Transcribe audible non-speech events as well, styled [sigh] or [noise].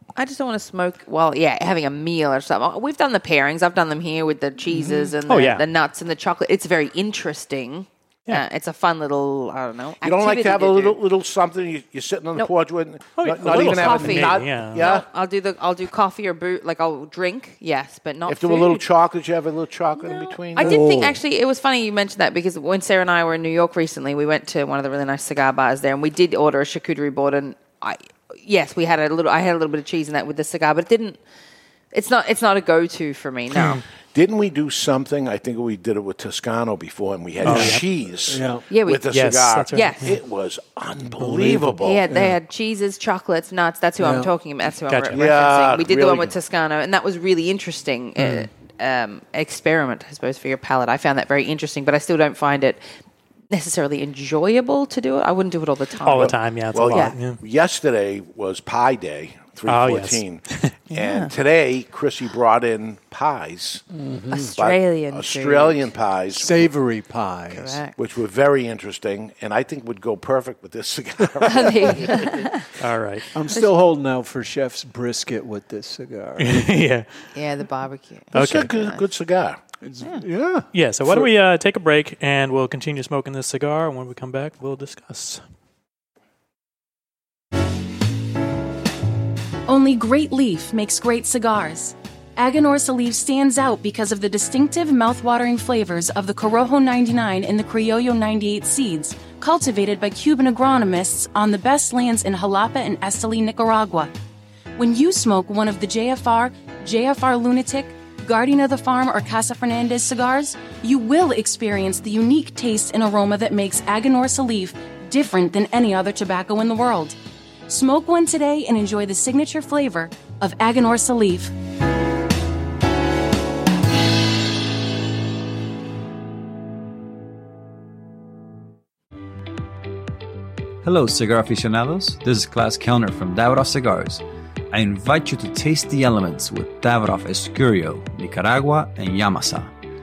I just don't want to smoke. Well, yeah, having a meal or something. We've done the pairings. I've done them here with the cheeses and Oh, the, yeah. the nuts and the chocolate. It's very interesting. Yeah. it's a fun little, I don't know. You don't like activity to have a do. little little something. You, you're sitting on the Nope. porch with, Oh, not, a not little even having coffee. not- Yeah. yeah. No, I'll do the I'll do coffee or brew like I'll drink, yes, but not If there were little food. chocolate, you have a little chocolate in between. I did think actually it was funny you mentioned that because when Sarah and I were in New York recently, we went to one of the really nice cigar bars there, and we did order a charcuterie board, and I yes, we had a little I had a little bit of cheese in that with the cigar, but it didn't. It's not it's not a go to for [laughs] me. No. Didn't we do something? I think we did it with Toscano before, and we had Oh, yeah. cheese Yeah. Yeah, we- with a Yes, cigar. that's right. Yes. Yeah. It was unbelievable. Yeah, they had cheeses, chocolates, nuts. That's who Yeah. I'm talking about. That's who Gotcha. I'm re- Yeah, referencing. We did really the one with good. Mm. Toscano, and that was really interesting [laughs] uh, um, experiment, I suppose, for your palate. I found that very interesting, but I still don't find it necessarily enjoyable to do it. I wouldn't do it all the time. All the time, yeah, it's well, a lot. Yeah. yesterday was Pie Day, three Oh, yes. fourteen, Yeah. and today Chrissy brought in pies, Mhm. But Australian food. Australian pies, savory pies, Correct. which were very interesting, and I think would go perfect with this cigar. [laughs] [laughs] All right. I'm still holding out for Chef's brisket with this cigar. [laughs] yeah. Yeah, the barbecue. That's a Okay. good, good cigar. yeah. Yeah, so why don't we uh, take a break and we'll continue smoking this cigar. And when we come back, we'll discuss. Only Great Leaf makes great cigars. Aganorsa leaf stands out because of the distinctive mouthwatering flavors of the Corojo 99 and the Criollo 98 seeds, cultivated by Cuban agronomists on the best lands in Jalapa and Esteli, Nicaragua. When you smoke one of the JFR, JFR Lunatic, Guardian of the Farm, or Casa Fernandez cigars, you will experience the unique taste and aroma that makes Aganorsa leaf different than any other tobacco in the world. Smoke one today and enjoy the signature flavor of Aganorsa leaf. Hello, cigar aficionados. This is Klaus Kellner from Davidoff Cigars. I invite you to taste the elements with Davidoff Escurio, Nicaragua, and Yamasa.